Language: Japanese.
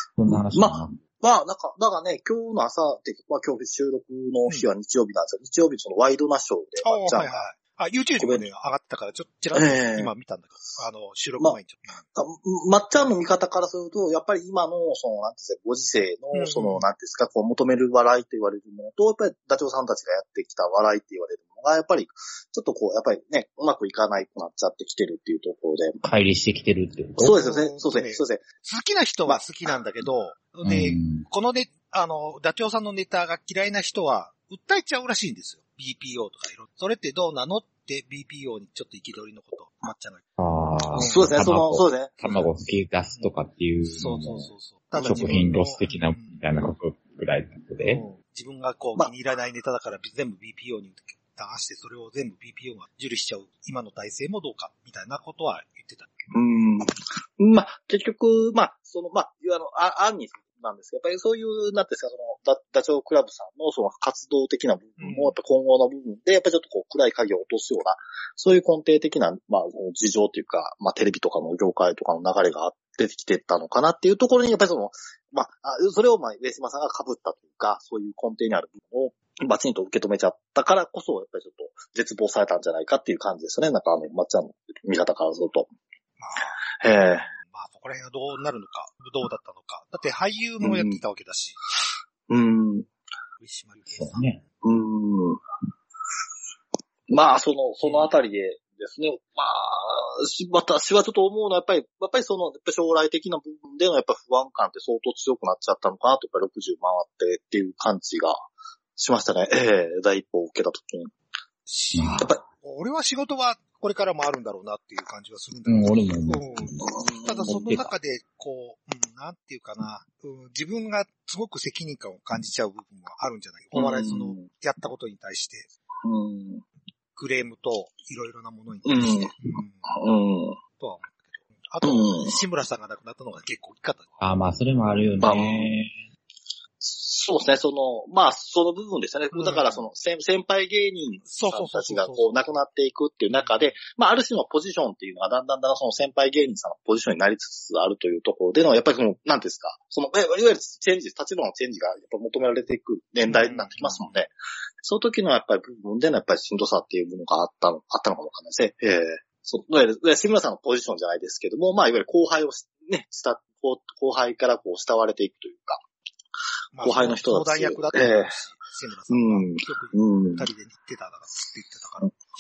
そんな話もまなまあ、なんか、だからね、今日の朝って、まあ今日収録の日は日曜日なんですよ。日曜日そのワイドナショーで、あまあじゃはいはい。あ、YouTube にもね、上がってたから、ちょっとちらっとええ今見たんだけど、あの、収録前にちょっあまっちゃんの見方からすると、やっぱり今の、その、なんていうんですか、ご時世うの、んその、なんていうんですか、こう、求める笑いと言われるものと、やっぱり、ダチョウさんたちがやってきた笑いって言われるものが、やっぱり、ちょっとこう、やっぱりね、うまくいかないくなっちゃってきてるっていうところで。乖離してきてるってことそうですよね、そうでえすね、えそうですね。と。好きな人は好きなんだけど、で、うんこのね、あの、ダチョウさんのネタが嫌いな人は、訴えちゃうらしいんですよ。BPO とかいろいろ。それってどうなのって BPO にちょっと憤りのこと、まっちゃんがああ、そうですね、その、卵そうですね。卵を吹き出すとかっていうそのうそうも、そうそう。食品ロス的な、うんみたいなことぐらいなのうで、ん自分がこうまあ気に入らないネタだから全部 BPO に流して、それを全部 BPO が受理しちゃう今の体制もどうか、みたいなことは言ってた。うん。まあ、結局、まあ、その、まあ、いわゆるあの、あ案になんですけど、やっぱりそういう、なんていうんですか、その、ダダチョウクラブさんのその活動的な部分うんも、やっぱ今後の部分で、やっぱりちょっとこう、暗い影を落とすような、そういう根底的な、まあ、事情というか、まあ、テレビとかの業界とかの流れが出てきてったのかなっていうところに、やっぱりその、まあ、あそれを、まあ、上島さんが被ったというか、そういう根底にある部分を、バチンと受け止めちゃったからこそ、やっぱりちょっと絶望されたんじゃないかっていう感じですよね。なんかあの、まっちゃんの見方からすると。ええまあ、そこら辺がどうなるのか、どうだったのか。だって俳優もやっていたわけだし、うん。上島竜兵そさんう。ね。うん。まあ、その、そのあたりでですね、まあ、し私はちょっと思うのは、やっぱり、やっぱりその、やっぱり将来的な部分でのやっぱ不安感って相当強くなっちゃったのかなと、やっぱり60回ってっていう感じがしましたね。ええ第一歩を受けた時に。し、まあ俺は仕事はこれからもあるんだろうなっていう感じはするんだうけん、ど。俺も思う。うんただその中で、こう、うん、なんていうかな、うん、自分がすごく責任感を感じちゃう部分もあるんじゃないお笑いそのうん、やったことに対して、うん。クレームといろいろなものに対して、うんうん。とは思うけど。あと、うん志村さんが亡くなったのが結構大きかった。ああ、まあ、それもあるよまあね。そうですね、その、まあ、その部分ですよねうん。だから、その、先先輩芸人そうそうそうそうたちがこう、亡くなっていくっていう中で、まあ、ある種のポジションっていうのが、だんだんだんだんその先輩芸人さんのポジションになりつつあるというところでの、やっぱりその、なんていうんですか、その、えいわゆるチェンジ、立場のチェンジが、やっぱ求められていく年代になってきますので、その時のやっぱり部分でのやっぱりしんどさっていうものがあったの、あったのかもわかんないですね。ええそう、いわゆるいわゆる杉村さんのポジションじゃないですけども、まあ、いわゆる後輩をしね、した、後後輩からこう、慕われていくというか、ま後輩の人だ相し談役だったからし、志村さんが。うよんくうん二人で言ってただからって言ってたから。